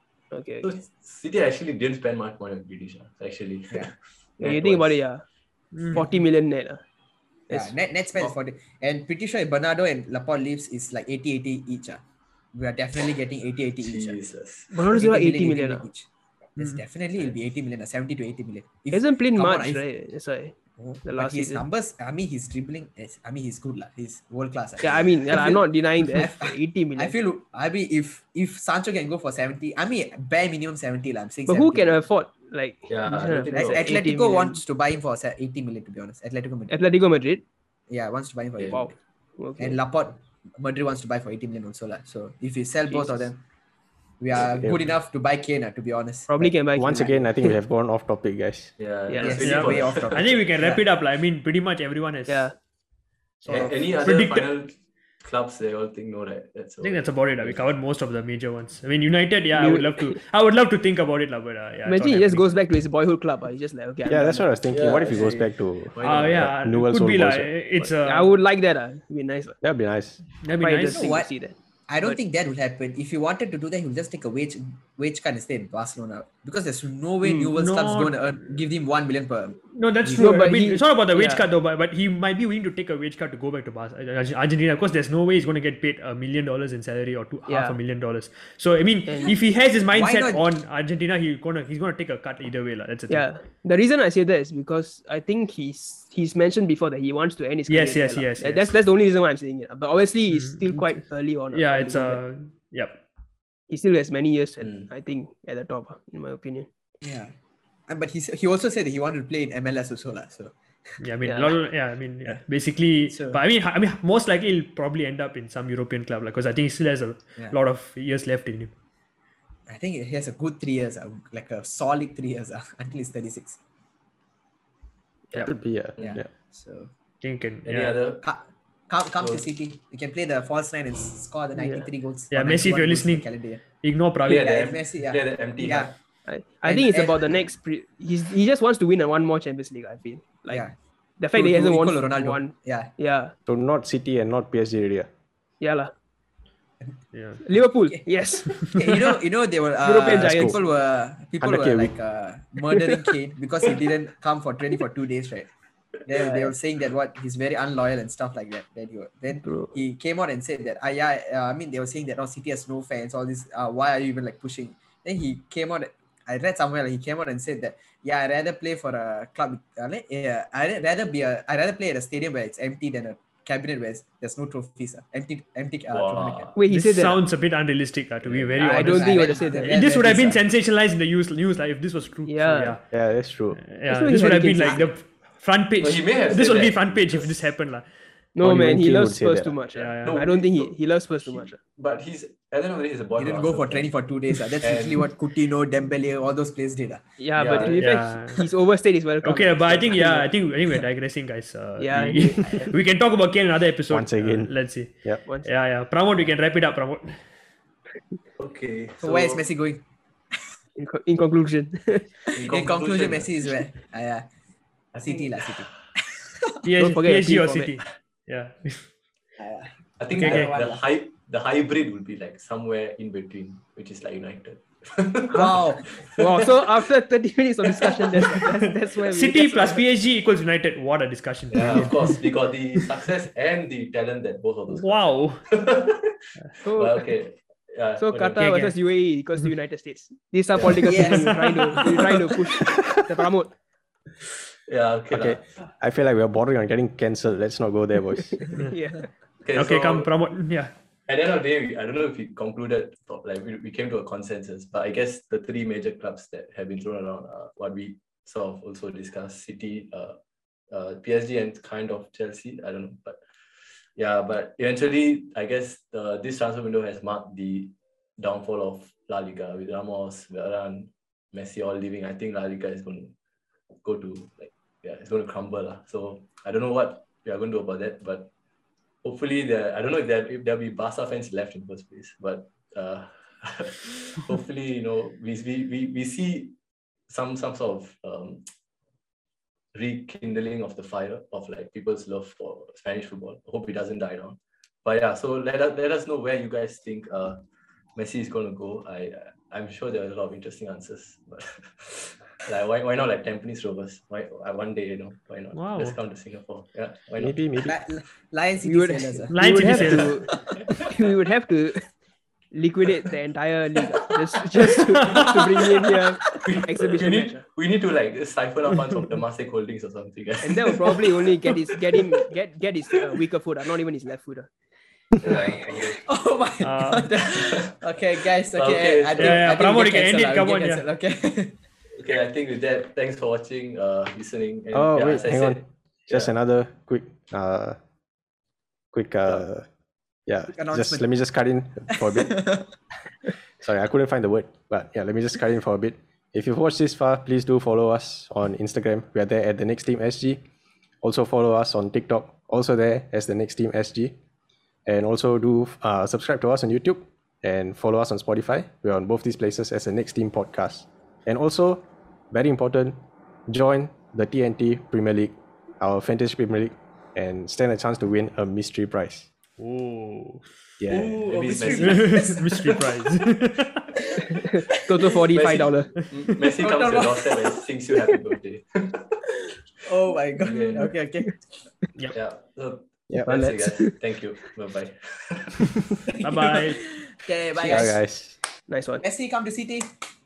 Okay. So okay. City actually didn't spend much money on Grealish. ah, Actually. Yeah. Yeah, you think about it, yeah. Mm. 40 million net. Uh. Yeah, Yes. net, net spend is Oh. for the, and pretty sure if Bernardo and Laporte leaves is like 80 80 each. Uh. We are definitely getting 80 80 each. ah. Jesus. Bernardo Silva 80 million. uh. each. Yes, definitely it'll be 80 million, uh, 70 to 80 million. If, He hasn't played come on, much, if- right? That's why. The but last his season. numbers, I mean, his dribbling, is, I mean, he's good. lah. He's world class. Yeah, I mean, yeah, I'm not denying that. 80 million. I feel, I mean, if if Sancho can go for 70, I mean, bare minimum 70, lah, I'm saying but who can afford like Yeah, I this kind don't of think Like, so. like 80 Atletico million? wants to buy him for 80 million, to be honest. Atletico Madrid. Atletico Madrid? yeah, wants to buy him for 80 Yeah. Wow. Okay. And Laporte, Madrid wants to buy for 80 million also. lah. So if you sell both of them, we are Okay. good enough to buy Kane, ah, to be honest. Probably can buy. Once Kane. again, I think we have gone off topic, guys. Yeah. Yeah. just Yes, waiting yeah, way off topic. I think we can wrap Yeah. it up. Like, I mean, pretty much everyone has. Yeah. sort A- Any other predicted- final clubs they all think no, right? That's I think that's about it. We covered most of the major ones. I mean, United. Yeah, I would love to. I would love to think about it, lah. But uh, yeah. Imagine not he just goes back to his boyhood club. Uh. He's just like, okay. I'm Yeah, done that's what I was thinking. Yeah, what if he goes back to? Why Ah, yeah, Newell's could be old like it's. Uh, I would like that. Uh. It'd be nice. That'd be nice. That'd be Quite nice. to see that. I don't But- think that will happen. If he wanted to do that, he will just take a wage wage cut and stay in Barcelona because there's no way Hmm, Newell's club's going to earn, give him one million per. No, that's No, true. I but mean, he- it's not about the wage yeah. cut though, but, but he might be willing to take a wage cut to go back to Bar- Argentina. Of course, there's no way he's going to get paid a million dollars in salary or two, half a million dollars. So I mean, And- if he has his mindset on Argentina, he's gonna he's gonna take a cut either way, lah. That's the thing. Yeah. The reason I say that is because I think he's he's mentioned before that he wants to end his Yes, career yes, there, yes, yes. That's that's the only reason why I'm saying it. But obviously, he's Mhm. still quite early on. uh, Yeah, it's do that. uh, yep. he still has many years. At, Mm. I think at the top, uh, in my opinion. Yeah, and but he he also said that he wanted to play in MLS also lah. So Yeah, I mean, Yeah. lot- yeah, I mean, yeah, basically, So- but I mean, I mean, most likely he'll probably end up in some European club, like, because I think he still has a Yeah. lot of years left in him. I think he has a good three years, uh, like a solid three years uh, until he's 36. Yeah. Could be, yeah. Yeah. yeah. So I think can, Any yeah. other? co- come, come to City. You can play the false nine and score the 93 goals. Yeah, Messi, if 91 you're goals in the listening. calendar. Ignore Pravi. Clear Yeah, the, if Messi, yeah. clear the empty. Yeah, hand. I, I And- think it's and- about the next. Pre- he's he just wants to win a one more Champions League. I feel like yeah. the fact To- that he hasn't won Ronaldo. one. Yeah. Yeah, So not City and not PSG area. yeah lah. Yeah. Liverpool, yes. Yeah, you know, you know, they were uh, European giants. people were people were a like uh, murdering Kane because he didn't come for training for two days, right? They, they were saying that what he's very unloyal and stuff like that. Then he, then Bro. he came out and said that, ah, yeah, uh, I mean, they were saying that, oh, City has no fans, all this. Uh, why are you even like pushing? Then he came out. I read somewhere like, he came out and said that, yeah, I'd rather play for a club. Uh, yeah, I'd rather be a, I'd rather play at a stadium where it's empty than a cabinet where there's no trophies. Uh, empty, empty uh, Wow. Wait, he this said that. sounds a bit unrealistic, uh, to be very I honest. don't think you would I have said that. I this would have been uh, sensationalized in the news, news like, if this was true. So, Yeah. yeah. Yeah, that's true. Yeah, That's this would have been like the front page. Well, he may have this would be that. front page if this happened. lah. No Or man, he loves Spurs too much. Yeah, yeah. No, I don't think he, he- he loves Spurs too much. But he's at the end of the he's a body. He didn't go for master. training for two days. Uh. That's And- literally what Coutinho, Dembele, all those players did. Uh. Yeah, Yeah, but to be fair, yeah. he's overstayed his welcome. Okay, but I think yeah, I think I think we're digressing, guys. Uh, Yeah, we, we can talk about Kane another episode. Once again. Uh, let's see. Yeah. Once- Yeah, yeah. Pramod, we can wrap it up. Pramod. Okay. So, where is Messi going? in, co- in conclusion, In conclusion, Messi is where? Uh, yeah. City lah, City. PSG, forget the PSG team or. City. Yeah. Uh, I think Okay, the, okay. the hy- the hybrid will be like somewhere in between, which is like United. wow. wow. So after 30 minutes of discussion, that's that's, that's where we City plus PSG equals United. What a discussion. yeah, of course, we got the success and the talent that both of those. Wow. So, But okay. Yeah, so whatever. Qatar okay. versus UAE equals the mm-hmm. United States. These are political Yes. things you're trying to you're trying to push the promote. Yeah, okay. Okay. lah. I feel like we're bordering on getting cancelled. Let's not go there, boys. yeah. Okay, Okay, so come Pramod. Yeah. At the end of the day, I don't know if we concluded, like we, we came to a consensus, but I guess the three major clubs that have been thrown around are what we sort of also discussed City, uh, uh, PSG, and kind of Chelsea. I don't know, but yeah, but eventually, I guess the, this transfer window has marked the downfall of La Liga with Ramos, Varane, Messi all leaving. I think La Liga is going to go to like yeah, it's going to crumble. lah. So I don't know what we are going to do about that, but hopefully there I don't know if there if there'll be Barca fans left in first place, but uh, hopefully you know we, we we see some some sort of um, rekindling of the fire of like people's love for Spanish football. Hope it doesn't die down. But yeah, so let us let us know where you guys think uh, Messi is going to go. I I'm sure there are a lot of interesting answers, but like why, why not like Tampines Rovers? Why uh, one day you know why not? Wow. Let's come to Singapore. Yeah, why not? maybe, maybe. Li- Lion City We would, sailors. uh. we would have to we would have to liquidate the entire league uh, just just to, to bring in here we, exhibition we need, uh. we need to like siphon out funds from Temasek Holdings or something. And that will probably only get his get him get get his uh, weaker foot, uh, not even his left foot. uh. Oh my Uh, god. okay, guys. Okay, Okay, I so- think, Yeah, yeah, I think Pramod, we you can end it, come uh, on, yeah. Okay. Okay, I think with that, thanks for watching, uh, listening. And, Oh, yeah, wait, hang said, on. Just yeah. another quick, uh, quick, uh, yeah. Just let me just cut in for a bit. Sorry, I couldn't find the word, but yeah, let me just cut in for a bit. If you've watched this far, please do follow us on Instagram. We are there at the Next Team SG. Also follow us on TikTok. Also there as the Next Team SG. And also do uh, subscribe to us on YouTube and follow us on Spotify. We're on both these places as the Next Team podcast. And also, very important, join the TNT Premier League, our fantasy Premier League, and stand a chance to win a mystery prize. Oh. Yeah. Ooh, a it's mystery Messi. Mystery prize. Total forty five dollar. Messi comes to your doorstep and sings you happy birthday. Oh my god. Okay. Okay, okay. yeah. So Yeah, that's it, let's- guys. Thank you. Bye bye. bye bye. Okay, bye Yeah, guys. guys. Nice one. Messi come to City.